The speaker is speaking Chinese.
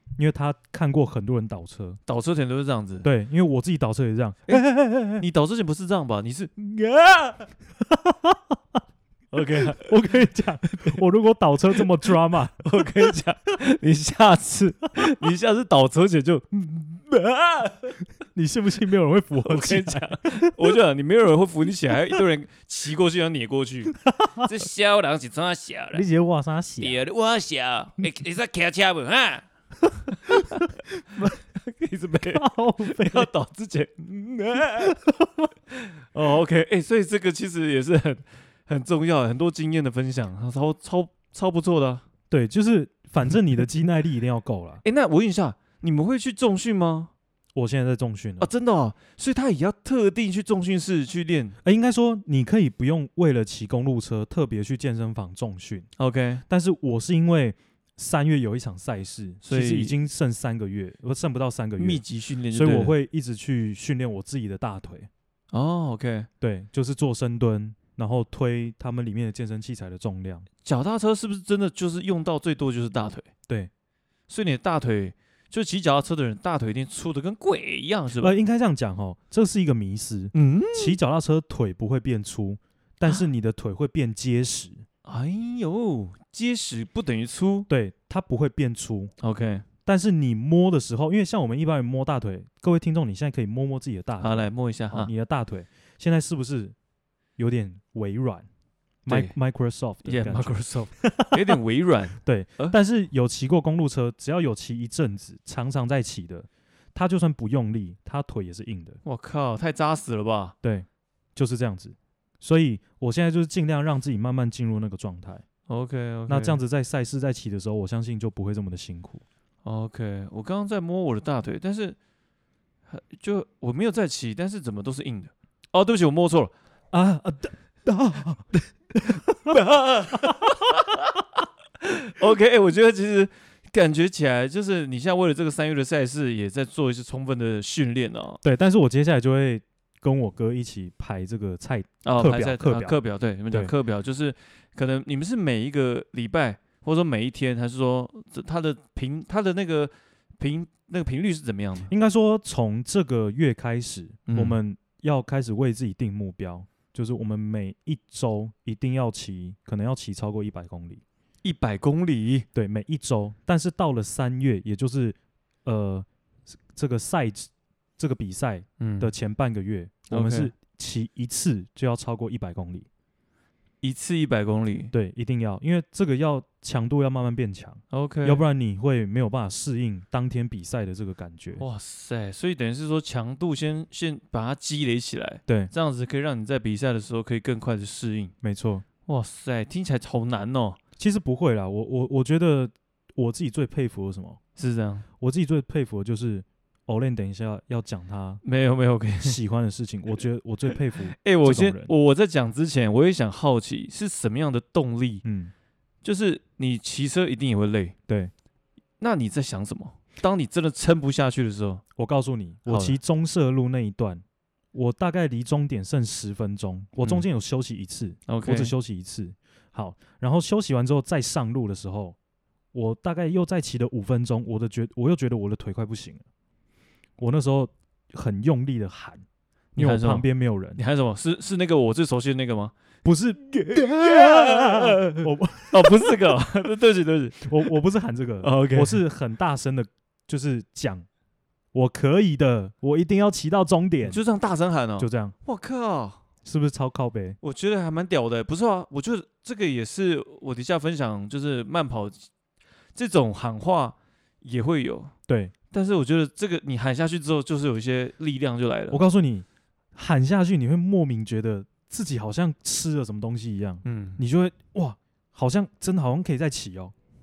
因为他看过很多人倒车，倒车前都是这样子，对，因为我自己倒车也是这 样，你倒车前不是这样吧？你是 OK，啊啊我跟你讲，我如果倒车这么 drama， 我跟你讲，你下次你下次倒车前就，啊、你信不信没有人会扶我我起跟你来？讲， 我就讲你没有人会扶你起来，还有一堆人骑过去要碾过去，这小人是怎啊小你了？直接哇啥血？啊对，我小，你你在开车不哈？ 一直 被靠背 要倒之前，嗯啊 哦，OK，哎、所以这个其实也是很很重要，很多经验的分享，啊超超超不错的啊、对，就是反正你的肌耐力一定要够了。哎、那我问一下，你们会去重训吗？ 我现在在重训啊，了，真的、哦，所以他也要特定去重训室去练。哎，应该说你可以不用为了骑公路车特别去健身房重训， OK，但是我是因为三月有一场赛事，所以其实已经剩三个月，我剩不到三个密月，集训练就所对以了，我会一直去训练我自己的大腿，哦，OK，对，就是做深蹲，然后推他们里面的健身器材的重量。脚踏车是不是真的就是用到最多就是大腿？对，所以你的大腿就骑脚踏车的人，大腿一定粗的跟鬼一样，是吧呃，？应该这样讲哦，这是一个迷思。嗯，骑脚踏车腿不会变粗，但是你的腿会变结实。哎呦，结实不等于粗。对，它不会变粗， OK，但是你摸的时候，因为像我们一般人摸大腿，各位听众，你现在可以摸摸自己的大好，腿，来摸一下好哈。你的大腿现在是不是有点微软对？Mi- Microsoft 的 Yeah, 感觉 Microsoft 有点微 软，但是有骑过公路车，只要有骑一阵子，常常在骑的，他就算不用力，他腿也是硬的。我靠，太扎实了吧？对，就是这样子。所以我现在就是尽量让自己慢慢进入那个状态。 OK，, o k 那这样子在赛事在骑的时候，我相信就不会这么的辛苦。 OK，我刚刚在摸我的大腿，但是还就我没有在骑，但是怎么都是硬的。哦，对不起，我摸错了。啊啊！ OK，哎、我觉得其实感觉起来就是你现在为了这个三月的赛事也在做一些充分的训练哦。对，但是我接下来就会跟我哥一起排这个菜。啊，课排表赛课啊表课表，对你们讲对课表就是可能你们是每一个礼拜或者说每一天，还是说这它的频它的那个频那个频率是怎么样的？应该说，从这个月开始，嗯我们要开始为自己定目标，就是我们每一周一定要骑，可能要骑超过一百公里。一百公里对，每一周。但是到了三月，也就是呃这个赛制这个比赛嗯的前半个月，我们 OK 是骑一次就要超过一百公里。一次一百公里对，一定要，因为这个要强度要慢慢变强， ，OK，要不然你会没有办法适应当天比赛的这个感觉。哇塞，所以等于是说强度先先把它积累起来，对，这样子可以让你在比赛的时候可以更快的适应。没错。哇塞，听起来好难哦，其实不会啦，我我我觉得我自己最佩服的是什么？是这样？我自己最佩服的就是 Olen，等一下要讲 他没有没 有，跟喜欢的事情，我觉得我最佩服。哎、我这种先人我我在讲之前，我也想好奇是什么样的动力，嗯，就是你骑车一定也会累，对，那你在想什么？当你真的撑不下去的时候，我告诉你，好我的骑中社路那一段，我大概离终点剩十分钟，我中间有休息一次， ，OK，我只休息一次。好，然后休息完之后再上路的时候，我大概又再骑了五分钟，我的觉我又觉得我的腿快不行了。我那时候很用力的喊，你因为喊我什么旁边没有人你，还有什么？是是那个我最熟悉的那 个吗？不是我 哦，不是这个哦， 对不起对不起我我不是喊这个，哦，OK， 我是很大声的，就是讲我可以的，我一定要骑到终点，就这样大声喊哦就，这样，我靠！是不是超靠北？我觉得还蛮屌的，不是啊？我觉得这个也是我底下分享，就是慢跑这种喊话也会有，对但是我觉得这个你喊下去之后，就是有一些力量就来了我。告诉你，喊下去你会莫名觉得自己好像吃了什么东西一样，嗯，你就会哇，好像真的好像可以再骑哦，